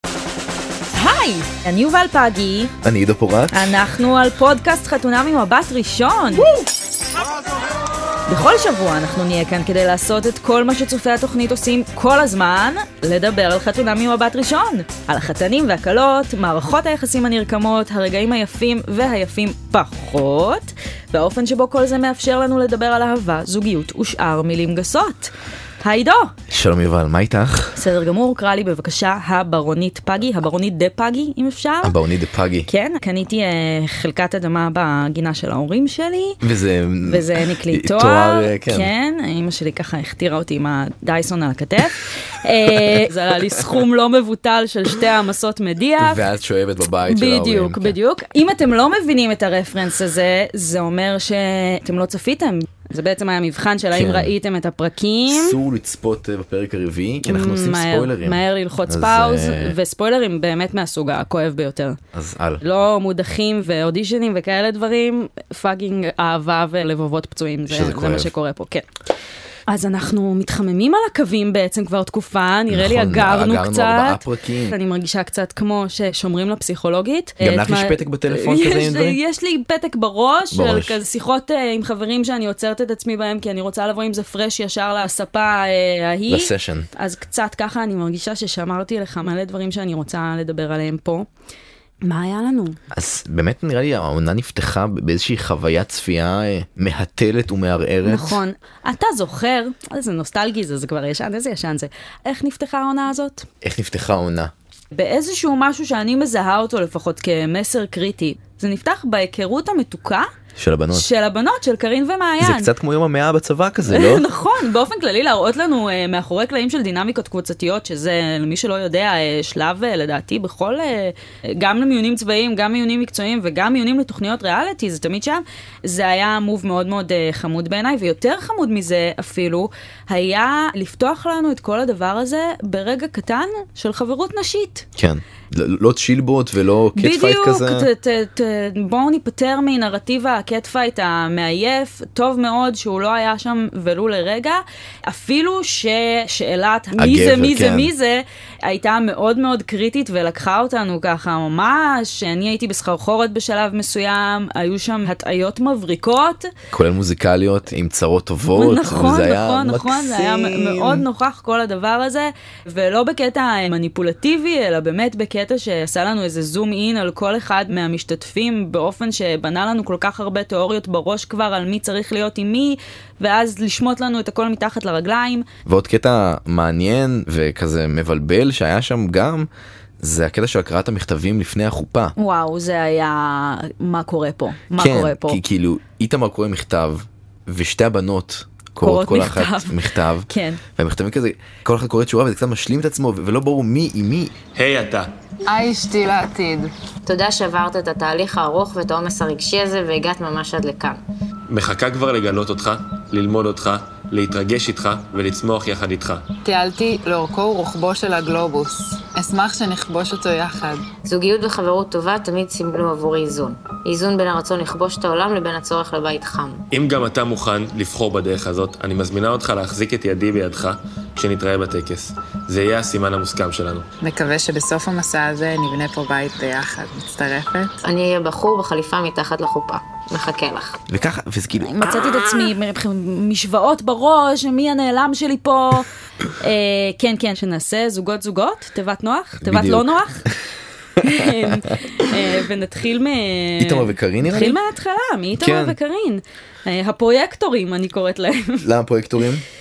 היי, אני יובל פגי, אני עידו פורט, אנחנו על פודקאסט חתונה ממבט ראשון. בכל שבוע אנחנו נהיה כאן כדי לעשות את כל מה שצופי התוכנית עושים כל הזמן, לדבר על חתונה ממבט ראשון. על החתנים והכלות, מערכות היחסים הנרקמות, הרגעים היפים והיפים פחות, והאופן שבו כל זה מאפשר לנו לדבר על אהבה, זוגיות ושאר מילים גסות. היי דו! שלום יובל, מה איתך? בסדר גמור, קרא לי בבקשה הברונית פגי, הברונית דה פגי אם אפשר. הבאוני דה פאגי. אה. כן, קניתי אה, חלקת אדמה בגינה של ההורים שלי, וזה... וזה העניק לי תואר. תואר, אה, כן. כן, אימא שלי ככה הכתירה אותי עם הדייסון על הכתף. אה, זה עלה לי סכום לא מבוטל של שתי העמסות מדיח. ואת שואבת בבית של ההורים. בדיוק, כן. בדיוק. אם אתם לא מבינים את הרפרנס הזה, זה אומר שאתם לא צפיתם. זה בעצם היה מבחן של האם כן. ראיתם את הפרקים. אסור לצפות אה, בפרק הרביעי, כי אנחנו עושים מהר- ספוילרים. מהר ללחוץ אז, פאוז, אה, וספוילרים באמת מהסוג הכואב ביותר. אז על. לא מודחים ואודישנים וכאלה דברים, פאגינג אהבה ולבבות פצועים, שזה זה, זה כואב. מה שקורה פה, כן. אז אנחנו מתחממים על הקווים בעצם כבר תקופה, נראה לי נכון, אגרנו אגרנו קצת. ארבעה פרקים. אני מרגישה קצת כמו ששומרים לפסיכולוגית. גם את לך יש מה- פתק בטלפון יש- כזה עם דברים? יש לי פתק בראש, של בראש. כזה שיחות אה, עם חברים שאני עוצרת את עצמי בהם, כי אני רוצה לבוא עם זה פרש ישר לספה אה, ההיא. לסשן. אז קצת ככה אני מרגישה ששמרתי לך מלא דברים שאני רוצה לדבר עליהם פה. מה היה לנו? אז באמת נראה לי העונה נפתחה באיזושהי חוויית צפייה אה, מהתלת ומערערת. נכון. אתה זוכר, איזה נוסטלגי זה, זה כבר ישן, איזה ישן זה. איך נפתחה העונה הזאת? איך נפתחה העונה? באיזשהו משהו שאני מזהה אותו לפחות כמסר קריטי. זה נפתח בהיכרות המתוקה של הבנות. של הבנות, של קארין נכון. זה ומעיין. קצת כמו יום המאה בצבא כזה, לא? נכון, באופן כללי להראות לנו אה, מאחורי קלעים של דינמיקות קבוצתיות, שזה, למי שלא יודע, אה, שלב אה, לדעתי בכל, אה, אה, גם למיונים צבאיים, גם מיונים מקצועיים וגם מיונים לתוכניות ריאליטי, זה תמיד שם. זה היה מוב מאוד מאוד אה, חמוד בעיניי, ויותר חמוד מזה אפילו, היה לפתוח לנו את כל הדבר הזה ברגע קטן של חברות נשית. כן. לא לא צ'ילבוט ולא קט פייט בדיוק, כזה. ת, ת, ת, בואו ניפטר מנרטיב הקט פייט המעייף, טוב מאוד שהוא לא היה שם ולו לרגע, אפילו ששאלת מי הגבר, זה, מי זה, כן. מי זה, הייתה מאוד מאוד קריטית ולקחה אותנו ככה ממש, אני הייתי בסחרחורת בשלב מסוים, היו שם הטעיות מבריקות, כולל מוזיקליות עם צרות טובות. נכון, וזה היה נכון, נכון, זה היה מקסים. מאוד נוכח כל הדבר הזה, ולא בקטע מניפולטיבי, אלא באמת בקטע שעשה לנו איזה זום אין על כל אחד מהמשתתפים, באופן שבנה לנו כל כך הרבה תיאוריות בראש כבר על מי צריך להיות עם מי, ואז לשמוט לנו את הכל מתחת לרגליים. ועוד קטע מעניין וכזה מבלבל שהיה שם גם, זה הקטע של הקראת המכתבים לפני החופה. וואו, זה היה... מה קורה פה? מה כן, קורה פה? כי כאילו איתמר קורא מכתב ושתי הבנות קוראות קוראות כל מכתב. אחת מכתב. כן. והמכתבים כזה, כל אחת קוראת שורה וזה קצת משלים את עצמו ו- ולא ברור מי עם מי. היי אתה. היי אשתי לעתיד. תודה שעברת את התהליך הארוך ואת העומס הרגשי הזה והגעת ממש עד לכאן. מחכה כבר לגלות אותך, ללמוד אותך, להתרגש איתך ולצמוח יחד איתך. טיילתי לאורכו ורוחבו של הגלובוס. אשמח שנכבוש אותו יחד. זוגיות וחברות טובה תמיד סימלו עבורי איזון. איזון בין הרצון לכבוש את העולם לבין הצורך לבית חם. אם גם אתה מוכן לבחור בדרך הזאת, אני מזמינה אותך להחזיק את ידי בידך כשנתראה בטקס. זה יהיה הסימן המוסכם שלנו. נקווה שבסוף המסע הזה נבנה פה בית ביחד. מצטרפת? אני אהיה בחור בחליפה מתחת לחופה. מחכה לך. וככה, וזה כאילו, מצאתי את עצמי עם משוואות בראש, מי הנעלם שלי פה. אה, כן, כן, שנעשה זוגות זוגות, תיבת נוח, תיבת בדיוק. לא נוח. אה, ונתחיל מ... איתמר וקארין נראה לי? נתחיל מההתחלה, מאיתמר כן. וקארין. אה, הפרויקטורים, אני קוראת להם. למה פרויקטורים?